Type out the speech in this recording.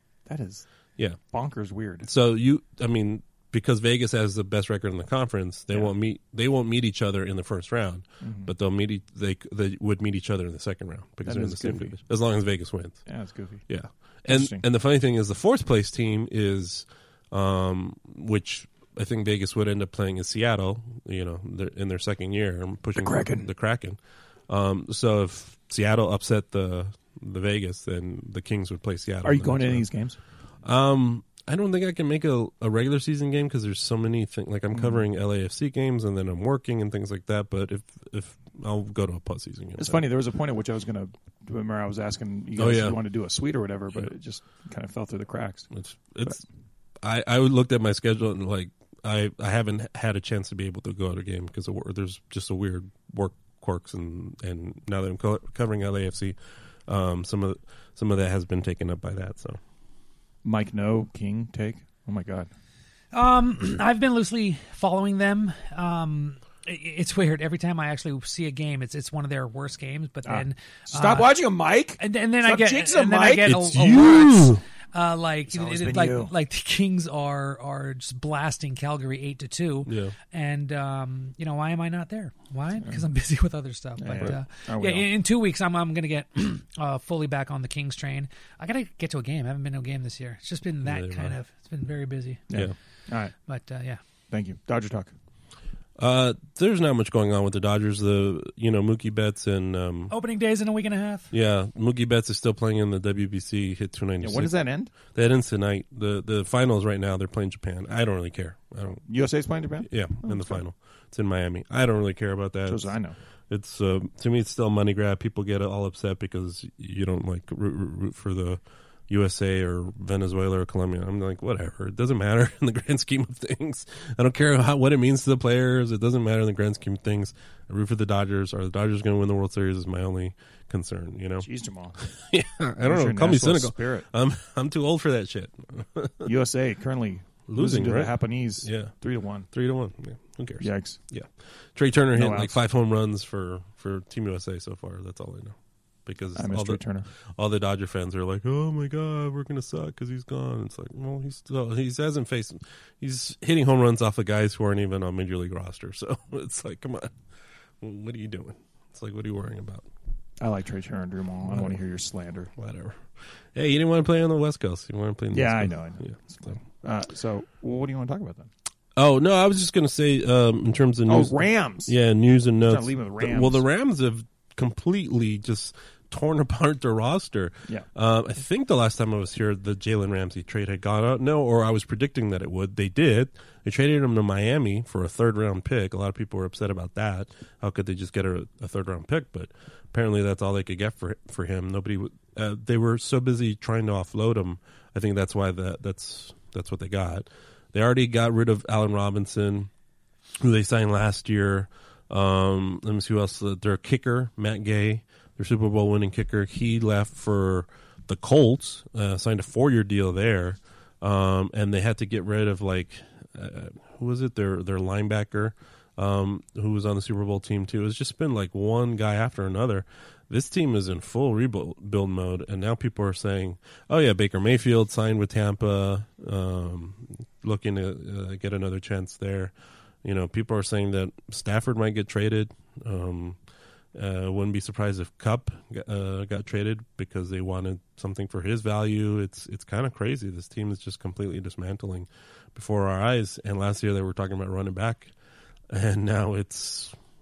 That is yeah. bonkers weird. So you, I mean, because Vegas has the best record in the conference, they Yeah. won't meet. They won't meet each other in the first round, but they'll meet. E- they they would meet each other in the second round because That they're in the is same division. As long as Vegas wins. Yeah, it's goofy. Yeah, and and the funny thing is, the fourth place team is, um, which I think Vegas would end up playing in Seattle. You know, in their second year, I'm pushing The Kraken. The Kraken. Um, so if Seattle upset the the Vegas, then the Kings would play Seattle. Are you going to any of these games? Um, I don't think I can make a, a regular season game because there's so many things. Like Mm. I'm covering LAFC games and then I'm working and things like that. But if if I'll go to a postseason game, It's funny. There was a point at which I was going to. Remember, I was asking you guys Oh, if you want to do a suite or whatever, but it just kind of fell through the cracks. It's it's. I I looked at my schedule and like I I haven't had a chance to be able to go to a game because there's just a weird work quirks and and now that I'm co- covering LAFC, um, some of some of that has been taken up by that. So Mike No King take. Oh my god. Um, I've been loosely following them. Um, i- it's weird. Every time I actually see a game, it's it's one of their worst games. But then Stop uh, watching him, Mike. And, and then I get jinxing and him, then I Mike. get It's al- you. alerts. Uh, like always it- been like you. like the Kings are are just blasting Calgary eight to two. Yeah. And um, you know why am I not there? Why? Because I'm busy with other stuff. But uh, yeah, in, in two weeks I'm I'm gonna get uh, fully back on the Kings train. I gotta get to a game. I haven't been to a game this year. It's just been that Neither kind have I. of. It's been very busy. yeah. All right. But uh, yeah. Thank you. Dodger talk. Uh, there's not much going on with the Dodgers. The you know Mookie Betts and um, Opening days in a week and a half. yeah Mookie Betts is still playing in the WBC hit 296. Yeah, when does that end? That ends tonight. The the finals right now they're playing Japan. I don't really care. I don't. USA's playing Japan. Yeah, in the final. It's in Miami. I don't really care about that. Shows I know. It's uh, to me, it's still money grab. People get all upset because you don't like root, root, root for the USA or Venezuela or Colombia. I'm like, whatever. It doesn't matter in the grand scheme of things. I don't care how, what it means to the players. It doesn't matter in the grand scheme of things. I root for the Dodgers. Are the Dodgers going to win the World Series? Is my only concern. You know. Jeez, Jamaal. yeah, I don't know. Call me cynical. Spirit. I'm I'm too old for that shit. USA currently Losing, losing, to right? the Japanese. Yeah. three to one. Three to one. Yeah. Who cares? Yikes. Yeah. Trea Turner No hit like five home runs for for Team USA so far. That's all I know. Because I all the, Turner. all the Dodger fans are like, "Oh my god, we're gonna suck because he's gone." It's like, well, he's still he hasn't faced. He's hitting home runs off of guys who aren't even on major league roster. So it's like, come on, what are you doing? It's like, what are you worrying about? I like Trea Turner, Jamaal. I don't want to hear your slander. Whatever. Hey, you didn't want to play on the West Coast. You want to play? On the Yeah, I know, I know. Yeah. Fine. Uh, so, what do you want to talk about then? Oh no, I was just gonna say um, in terms of news. Oh, Rams. Yeah, news and notes. leaving with The- Rams. Well, the Rams have completely just torn apart their roster. Yeah. Uh, I think the last time I was here, the Jalen Ramsey trade had gone out. No, or I was predicting that it would. They did. They traded him to Miami for a third round pick. A lot of people were upset about that. How could they just get a, a third round pick? But apparently, that's all they could get for for him. Nobody. would- Uh, they were so busy trying to offload him. I think that's why that that's that's what they got. They already got rid of Allen Robinson who they signed last year. Um, let me see who else. Uh, their kicker, Matt Gay, their Super Bowl winning kicker, he left for the Colts, uh, signed a four year deal there. Um, and they had to get rid of like uh, who was it? Their their linebacker, um, who was on the Super Bowl team too. It's just been like one guy after another. This team is in full rebuild mode, and now people are saying, "Oh yeah, Baker Mayfield signed with Tampa, um, looking to uh, get another chance there." You know, people are saying that Stafford might get traded. Um, uh, wouldn't be surprised if Kupp uh, got traded because they wanted something for his value. It's it's kind of crazy. This team is just completely dismantling before our eyes. And last year they were talking about running back, and now it's